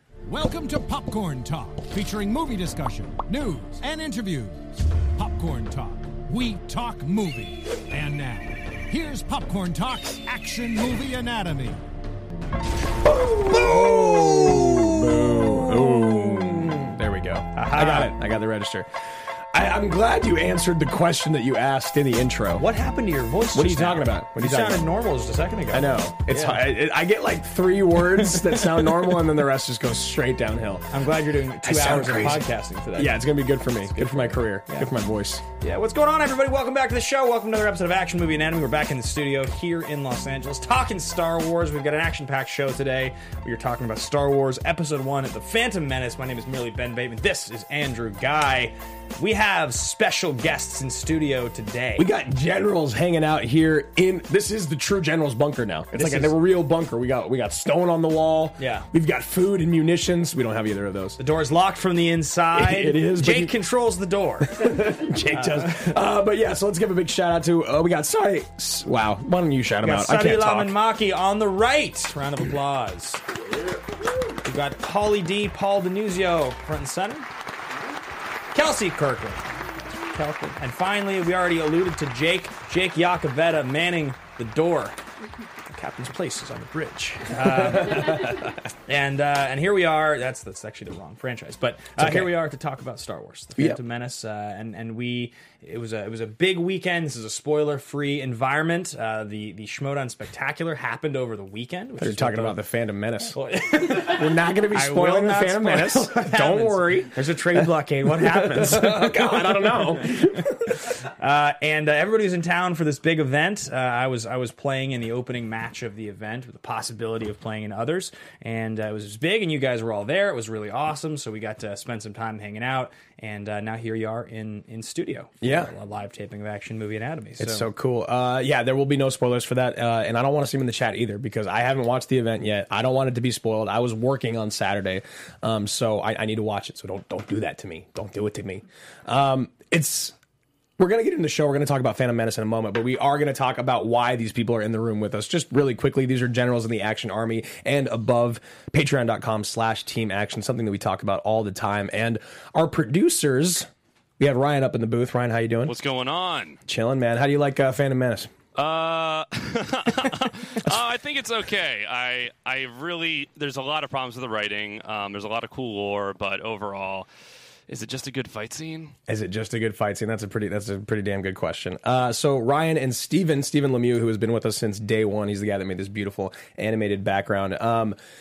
Welcome to Popcorn Talk, featuring movie discussion, news, and interviews. Popcorn Talk, we talk movie. And now, here's Popcorn Talk's Action Movie Anatomy. There we go. I got it. I got the register. I, I'm glad you answered the question that you asked in the intro. What happened to your voice? What are just you now? talking about? What are you you talking sounded normal just a second ago. I know. It's Yeah. I, I get like three words that sound normal, and then the rest just goes straight downhill. I'm glad you're doing two sound hours of crazy. podcasting today. Yeah, it's gonna be good for me. Good for my career. Good for my voice. Yeah, what's going on, everybody? Welcome back to the show. Welcome to another episode of Action Movie Anatomy. We're back in the studio here in Los Angeles talking Star Wars. We've got an action packed show today. We are talking about Star Wars Episode 1 The Phantom Menace. My name is merely Ben Bateman. This is Andrew Guy. We have special guests in studio today. We got generals hanging out here in this is the true generals bunker now. This It's like is- a real bunker. We got we got stone on the wall. Yeah. We've got food and munitions. We don't have either of those. the door is locked from the inside. It is, but Jake you- controls the door. Jake does. Uh, but yeah, so let's give a big shout out to uh, we got Sonny. S- Wow, why don't you shout him We out? got Sunny Lamanmaki on the right. Round of applause. We've got Paulie D, Paul Denuzio, front and center. Kelsey Kirkland. Kirkland. And finally, we already alluded to Jake. Jake Yakavetta manning the door. The captain's place is on the bridge. Um, and uh, and here we are. That's that's actually the wrong franchise, but uh, okay. here we are to talk about Star Wars, The Yep. Phantom Menace, uh, and and we it was a it was a big weekend. This is a spoiler free environment. Uh, the the Schmodown Spectacular happened over the weekend. Which You're is talking what about the Phantom Menace. the- We're not going to be I will spoiling the not Phantom spoil Menace. what Don't happens. worry. There's a trade blockade. What happens? Oh, God, I don't know. and uh, everybody was in town for this big event. Uh, I was I was playing in the opening match of the event with the possibility of playing in others, and uh, it was big. And you guys were all there. It was really awesome. So we got to spend some time hanging out, and uh, now here you are in in studio. for Yeah. a live taping of Action Movie Anatomy. It's so cool. Uh, yeah, there will be no spoilers for that, uh, and I don't want to see them in the chat either because I haven't watched the event yet. I don't want it to be spoiled. I was working on Saturday, um, so I, I need to watch it. So don't don't do that to me. Don't do it to me. Um, it's we're gonna get into the show. We're gonna talk about Phantom Menace in a moment, but we are gonna talk about why these people are in the room with us. Just really quickly, these are generals in the Action Army and above Patreon.com/slash Team Action, something that we talk about all the time. And our producers, we have Ryan up in the booth. Ryan, how you doing? What's going on? Chilling, man. How do you like uh, Phantom Menace? Uh, uh, I think it's okay. I I really there's a lot of problems with the writing. Um, there's a lot of cool lore, but overall, is it just a good fight scene? Is it just a good fight scene? That's a pretty that's a pretty damn good question. Uh, so Ryan and Steven, Steven Lemieux, who has been with us since day one, he's the guy that made this beautiful animated background. Um,